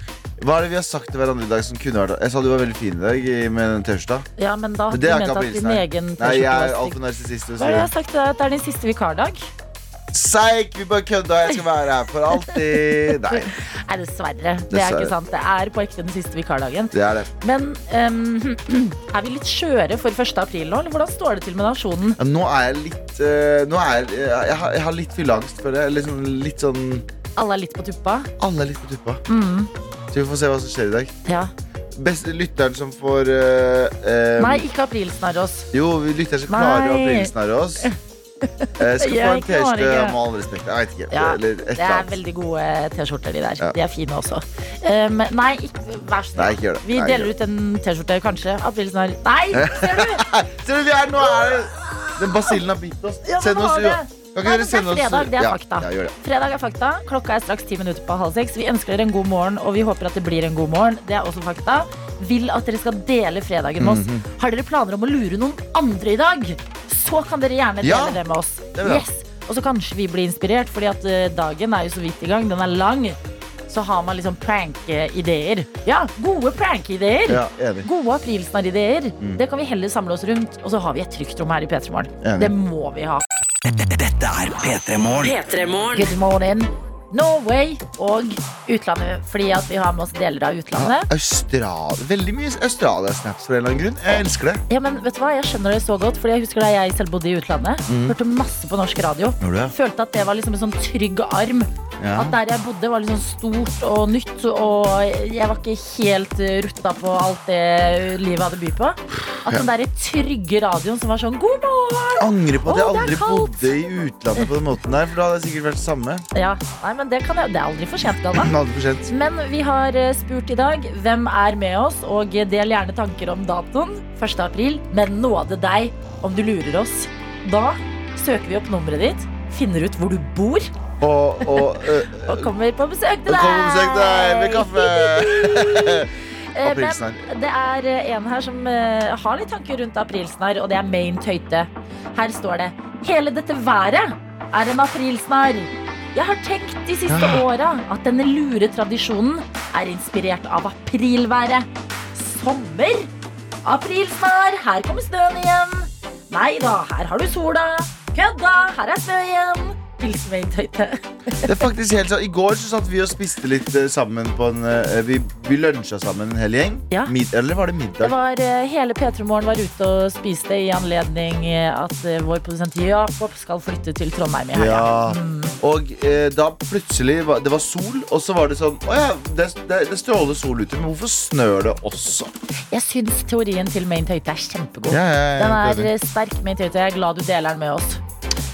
Hva er det vi har sagt til hverandre i dag som kunne vært Jeg sa du var veldig fin i dag i- med den tirsdag. Ja, men da Men hadde det du er ment ikke at din aprilsnarr. egen Nei, jeg er T-skjorte var altfor stygg. narsissist. Hva og er det jeg har sier, sagt til deg? At det er din siste vikardag? Seik! Vi bare kødda. Jeg skal være her for alltid. Nei, Nei, dessverre. Det er Dessverre. ikke sant. Det er på ekte den siste vikardagen. det er det. Men ehm, er vi litt skjøre for 1. april nå, eller hvordan står det til med nasjonen? Ja, nå er jeg litt eh, Nå er jeg, jeg, har, jeg har litt fylleangst for det. Liksom, litt sånn Alle er litt på tuppa. Alle er litt på tuppa. Mm, Så vi får se hva som skjer i dag. ja. Best, lytteren som får eh, eh, Nei, ikke aprilsnarr oss. Jo, vi lytteren som Nei. klarer å aprilsnarre oss. eh, skal få Jeg klarer en T-skjorte ikke. med all respekt. Jeg vet ikke. Ja, Eller et Det eller er annet. veldig gode eh, T-skjorter, de der. Ja. De er fine også. Ehm, nei, ikke, vær så Nei, snill. ikke gjør det. Vi Nei, ikke gjør deler ut en T-skjorte, kanskje. Aprilsnarr. Nei, ser du! Ser du, vi er, nå er det Den basillen har bitt oss. Ja, Send den oss har det. Kan Nei, men ikke det dere er sende oss fredag, det er ja, fakta. Ja, gjør det. Fredag er fakta. Klokka er straks ti minutter på halv seks. Vi ønsker dere en god morgen, og vi håper at det blir en god morgen. Det er også fakta. Vil at dere skal dele fredagen med oss. Mhm. Har dere planer om å lure noen andre i dag, så kan dere gjerne dele Ja, det med oss. er bra. Yes. Og så kanskje vi blir inspirert, fordi at eh, dagen er jo så vidt i gang. Den er lang. Så har man liksom prankeideer. Ja, gode prankeideer. Ja, enig. Gode aprilsnarr-ideer. Det kan vi heller samle oss rundt. Og så har vi et trygt rom her i P3 Morgen. Enig. Det må vi ha. Dette er P3 Morgen. Good morning. Norway og utlandet, fordi at vi har med oss deler av utlandet. Australia. Veldig mye Australia-snaps for en eller annen grunn. Jeg elsker det. Ja, men vet du hva? Jeg skjønner det så godt, fordi jeg husker da jeg selv bodde i utlandet. Hørte masse på norsk radio. Gjorde du det? Følte at det var liksom en sånn trygg arm. Ja. At der jeg bodde, var liksom stort og nytt, og jeg var ikke helt eh, rutta på alt det livet hadde by på. At den derre trygge radioen som var sånn God morgen! Jeg angrer på at Å, jeg det er aldri kaldt. bodde i utlandet på den måten der, for da hadde jeg sikkert vært det samme. Ja, nei, men det, kan jeg, det er aldri for sent, Galvan. Men aldri for sent. Men vi har eh, spurt i dag hvem er med oss, og del gjerne tanker om datoen. 1. april, men nåde deg om du lurer oss. Da søker vi opp nummeret ditt, finner ut hvor du bor, Og, og øh, og kommer på besøk til deg. Velkommen på besøk deg med kaffe! Eh, Aprilsnarr. Men det er eh, en her som eh, har litt tanker rundt aprilsnarr, og det er Maine Tøyte. Her står det Hele dette været er en aprilsnarr. Jeg har tenkt de siste åra at denne lure tradisjonen er inspirert av aprilværet. Sommer? April snar, her kommer snøen igjen. Nei da, her har du sola. Kødda, her er snø igjen. Hilsen med inntøyte. Det er faktisk helt sånn I går så satt vi og spiste litt eh, sammen på en eh, Vi, vi lunsja sammen en hel gjeng. Ja. Mid, eller var det Det middag? var, eh, hele P3 Morgen var ute og spiste i anledning eh, at eh, vår produsent Jakob skal flytte til Trondheim i Mm. helga. Ja. Og eh, da plutselig var, Det var sol, og så var det sånn Å ja, det, det, det stråler sol ute, men hvorfor snør det også? Jeg syns teorien til Main Tøyte er kjempegod. Ja, ja, ja, Den jeg er prøver. eh, sterk, Main Tøyte. Jeg er glad du deler den med oss.